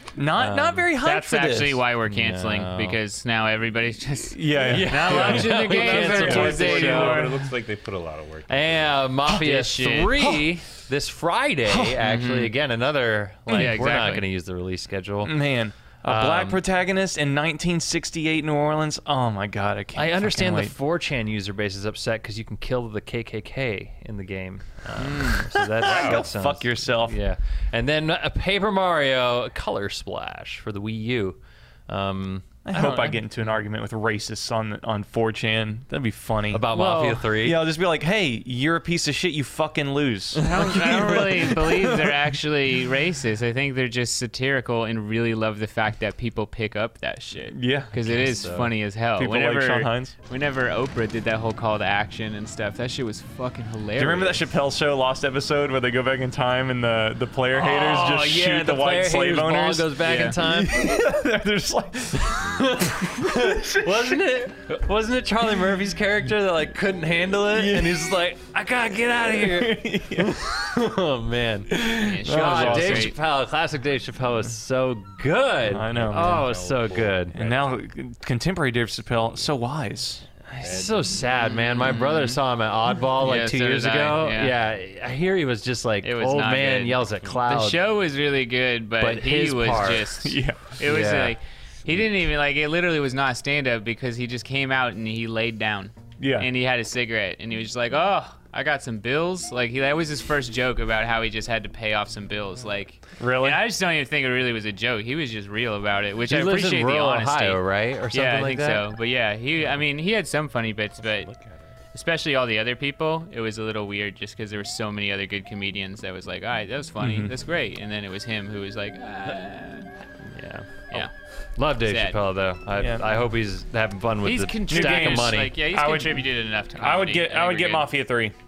Not Um, not very hyped That's for this. actually why we're canceling No. because now everybody's just Yeah, yeah. not watching the We games canceled on Tuesday Tuesday anymore. anymore. But it looks like they put a lot of work. And uh, Mafia This shit. Three Oh. this Friday. Mm-hmm. actually, again another Mm, like Yeah, we're not exactly. going to use the release schedule. Man, a black Um, protagonist in 1968 New Orleans. Oh my God, I can't. I understand the fucking 4chan user base is upset because you can kill the KKK in the game. Um, so that, wait. that Mm. Go sounds, fuck yourself. Yeah, and then a Paper Mario Color Splash for the Wii U. Um, I, hope don't- I get into an argument with racists on on 4chan. That'd be funny. about Well, Mafia Three. yeah, I'll just be like, hey, you're a piece of shit. You fucking lose. I don't, I don't really believe they're actually racist. I think they're just satirical and really love the fact that people pick up that shit. Yeah, Because it is so. funny as hell. People like whenever, Sean Hines. Whenever Oprah did that whole call to action and stuff, that shit was fucking hilarious. Do you remember that Chappelle show lost episode where they go back in time and the, the player haters Oh, just yeah, shoot the, player white slave haters ball owners? goes back Yeah. in time. They're just like, Wasn't it? Wasn't it Charlie Murphy's character that like couldn't handle it, and he's just like, I gotta get out of here. oh man, Yeah, Sean God, Wall Ah, Dave Street. Chappelle, classic Dave Chappelle was so good. I know. Oh, it was so good. And now contemporary Dave Chappelle, so wise. It's so sad, man. My brother Mm-hmm. saw him at Oddball like Yeah, two so years did I, ago. yeah. Yeah. I hear he was just like It was old not man good. yells at cloud. The show was really good, but, But he his was part. just. Yeah. It was Yeah. like he didn't even like it. Literally was not stand up because he just came out and he laid down. Yeah. And he had a cigarette and he was just like, oh. I got some bills. Like he, that was his first joke about how he just had to pay off some bills. Like Really? and I just don't even think it really was a joke. He was just real about it, which He I lives appreciate in rural the honesty. Ohio, right, or something yeah, I like think that. so. But yeah, he. I mean, he had some funny bits, but especially all the other people, it was a little weird just because there were so many other good comedians that was like, all right, that was funny, that's great. And then it was him who was like, ah. Mm-hmm. Yeah. Oh, yeah. Love Dave Sad. Chappelle though. I, Yeah. I hope he's having fun with He's the stack contributed. of money. Like, yeah, he's I would- contributed enough to I would comedy. get think I would we're get good. Mafia Three.